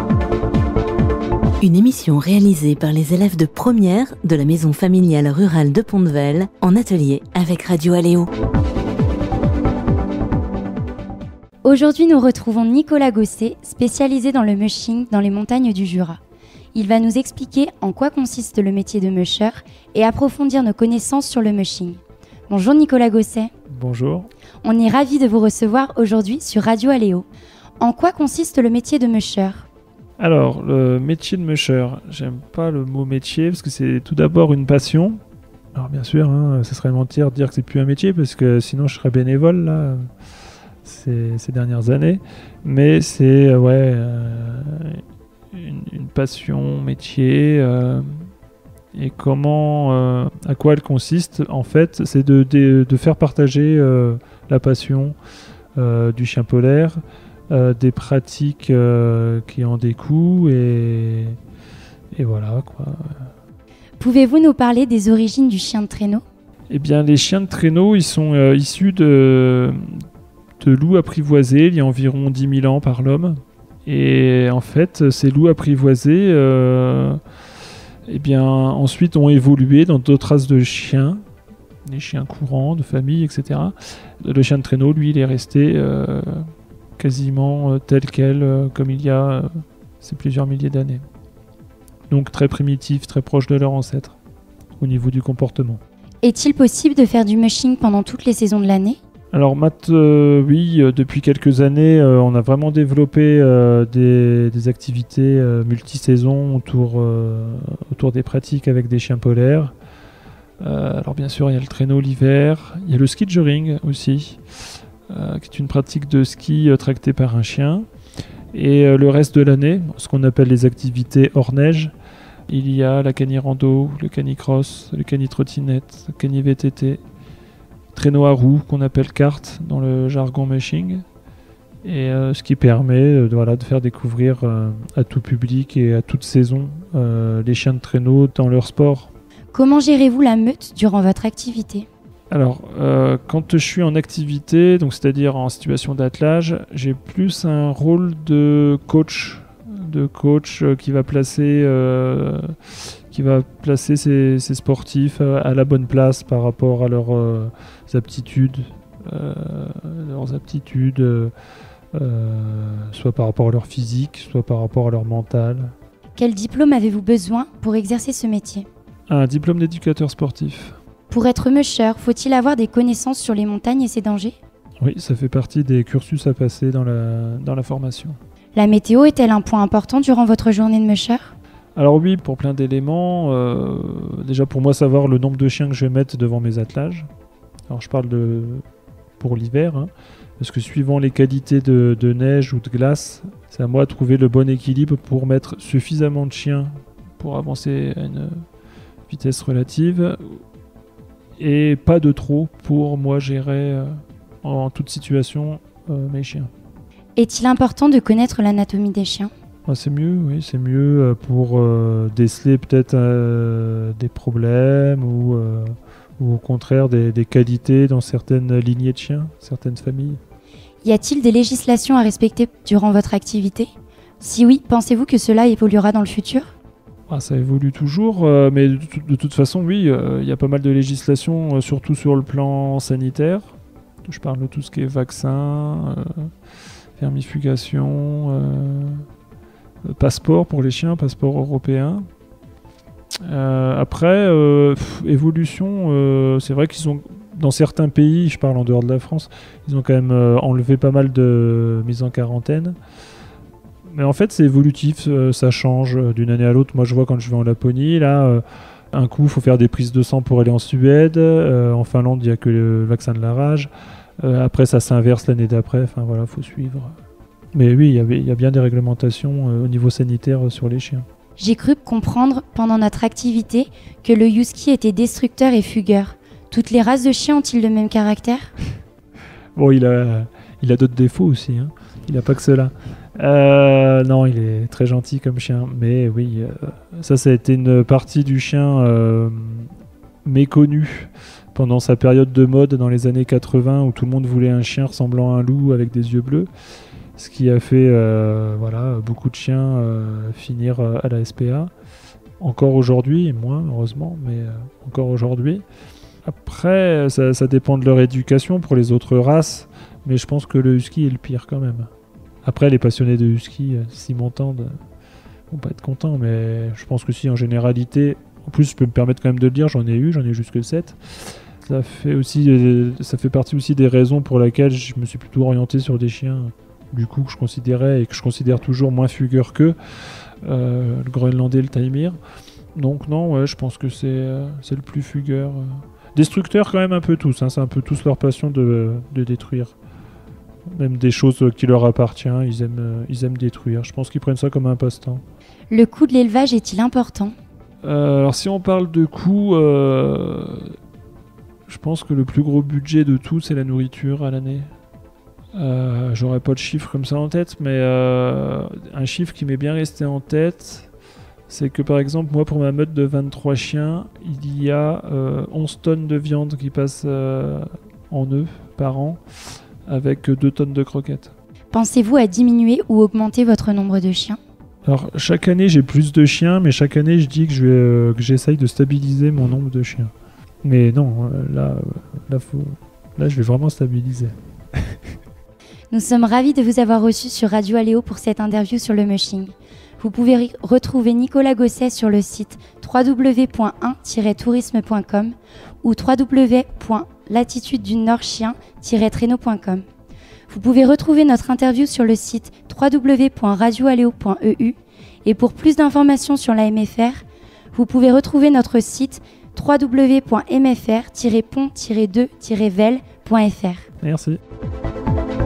Une émission réalisée par les élèves de première de la maison familiale rurale de Pontevel en atelier avec Radio Aléo. Aujourd'hui, nous retrouvons Nicolas Gosset, spécialisé dans le mushing dans les montagnes du Jura. Il va nous expliquer en quoi consiste le métier de musher et approfondir nos connaissances sur le mushing. Bonjour Nicolas Gosset. Bonjour. On est ravi de vous recevoir aujourd'hui sur Radio Aléo. En quoi consiste le métier de musher? Alors, le métier de musher, j'aime pas le mot métier parce que c'est tout d'abord une passion. Alors bien sûr, hein, ce serait mentir de dire que c'est plus un métier parce que sinon je serais bénévole là ces, ces dernières années. Mais c'est euh, ouais euh, une, une passion, métier. euh, et comment, euh, à quoi elle consiste En fait, c'est de, de- de faire partager euh, la passion euh, du chien polaire, des pratiques qui en découlent et, et voilà quoi. Pouvez-vous nous parler des origines du chien de traîneau? Eh bien, les chiens de traîneau, ils sont issus de, de loups apprivoisés il y a environ 10 000 ans par l'homme. Et en fait, ces loups apprivoisés, eh bien, ensuite ont évolué dans d'autres races de chiens, des chiens courants, de famille, etc. Le chien de traîneau, lui, il est resté euh, quasiment euh, tel quel, euh, comme il y a ces plusieurs milliers d'années. Donc très primitif, très proche de leur ancêtre au niveau du comportement. Est-il possible de faire du mushing pendant toutes les saisons de l'année? Alors Matt, euh, oui, euh, depuis quelques années, euh, on a vraiment développé des, activités multisaisons autour, autour des pratiques avec des chiens polaires. Alors bien sûr, il y a le traîneau l'hiver, il y a le ski de jogging aussi, qui est une pratique de ski tractée par un chien. Et le reste de l'année, ce qu'on appelle les activités hors neige, il y a la cani-rando, le cani-cross, le cani-trottinette, le cani-VTT, traîneau à roues qu'on appelle carte dans le jargon mushing. Et euh, ce qui permet euh, de, voilà, de faire découvrir euh, à tout public et à toute saison les chiens de traîneau dans leur sport. Comment gérez-vous la meute durant votre activité? Alors, quand je suis en activité, donc c'est-à-dire en situation d'attelage, j'ai plus un rôle de coach, de coach qui va placer, qui va placer ses, ses sportifs à, à la bonne place par rapport à leurs euh, aptitudes, euh, leurs aptitudes, euh, euh, soit par rapport à leur physique, soit par rapport à leur mental. Quel diplôme avez-vous besoin pour exercer ce métier? Un diplôme d'éducateur sportif. Pour être musher, faut-il avoir des connaissances sur les montagnes et ses dangers? Oui, ça fait partie des cursus à passer dans la, dans la formation. La météo est-elle un point important durant votre journée de musher? Alors oui, pour plein d'éléments. euh, déjà pour moi savoir le nombre de chiens que je vais mettre devant mes attelages. Alors je parle de pour l'hiver, hein, parce que suivant les qualités de, neige ou de glace, c'est à moi de trouver le bon équilibre pour mettre suffisamment de chiens pour avancer à une vitesse relative et pas de trop pour moi gérer euh, en toute situation euh, mes chiens. Est-il important de connaître l'anatomie des chiens? Ah, c'est mieux, oui, c'est mieux euh, pour euh, déceler peut-être euh, des problèmes ou, euh, ou au contraire des, des qualités dans certaines lignées de chiens, certaines familles. Y a-t-il des législations à respecter durant votre activité? Si oui, pensez-vous que cela évoluera dans le futur? Ah, ça évolue toujours, mais de, tout- de toute façon, oui, il y a pas mal de législation, euh, surtout sur le plan sanitaire. Je parle de tout ce qui est vaccin, fermification, euh, passeport pour les chiens, passeport européen. Euh, après, euh, évolution, euh, c'est vrai qu'ils ont, dans certains pays, je parle en dehors de la France, ils ont quand même enlevé pas mal de mises en quarantaine. Mais en fait, c'est évolutif, ça change d'une année à l'autre. Moi, je vois quand je vais en Laponie, là, un coup, il faut faire des prises de sang pour aller en Suède. En Finlande, il n'y a que le vaccin de la rage. Après, ça s'inverse l'année d'après. Enfin, voilà, faut suivre. Mais oui, il y avait- il y, a bien des réglementations euh, au niveau sanitaire euh, sur les chiens. J'ai cru comprendre pendant notre activité que le husky était destructeur et fugueur. Toutes les races de chiens ont-ils le même caractère? Bon, il a, il a d'autres défauts aussi. Hein. Il n'a pas que cela. Euh, non, il est très gentil comme chien. Mais oui, euh, ça, ça a été une partie du chien euh, méconnue pendant sa période de mode dans les années 80 où tout le monde voulait un chien ressemblant à un loup avec des yeux bleus. Ce qui a fait voilà, beaucoup de chiens finir à la SPA. Encore aujourd'hui, moins heureusement, mais encore aujourd'hui. Après, ça, dépend de leur éducation pour les autres races, mais je pense que le husky est le pire quand même. Après, les passionnés de husky, s'ils m'entendent, vont pas être contents, mais je pense que si en généralité, en plus je peux me permettre quand même de le dire, j'en ai eu, j'en ai jusque 7. Ça fait aussi, ça fait partie aussi des raisons pour lesquelles je me suis plutôt orienté sur des chiens, du coup que je considérais et que je considère toujours moins fugueurs que euh, le Groenlandais et le Taimir. Donc non, ouais, je pense que c'est euh, le plus fugueur. Euh. Destructeurs quand même un peu tous, hein, c'est un peu tous leur passion de, de détruire même des choses qui leur appartiennent, ils aiment, ils aiment détruire. Je pense qu'ils prennent ça comme un passe-temps. Le coût de l'élevage est-il important? Euh, Alors si on parle de coût, euh, je pense que le plus gros budget de tout, c'est la nourriture à l'année. Euh, J'aurais pas de chiffre comme ça en tête, mais euh, un chiffre qui m'est bien resté en tête, c'est que par exemple, moi pour ma meute de 23 chiens, il y a 11 tonnes de viande qui passent en œufs par an, avec 2 tonnes de croquettes. Pensez-vous à diminuer ou augmenter votre nombre de chiens? Alors, chaque année, j'ai plus de chiens, mais chaque année, je dis que je vais, euh, que j'essaye de stabiliser mon nombre de chiens. Mais non, euh, là, euh, là, faut, là, je vais vraiment stabiliser. Nous sommes ravis de vous avoir reçu sur Radio Aléo pour cette interview sur le mushing. Vous pouvez retrouver Nicolas Gosset sur le site www.1-tourisme.com ou www.latitude-du-nord-chien-traîneau.com. Vous pouvez retrouver notre interview sur le site www.radioaleo.eu et pour plus d'informations sur la MFR, vous pouvez retrouver notre site www.mfr-pont-2-vel.fr. Merci.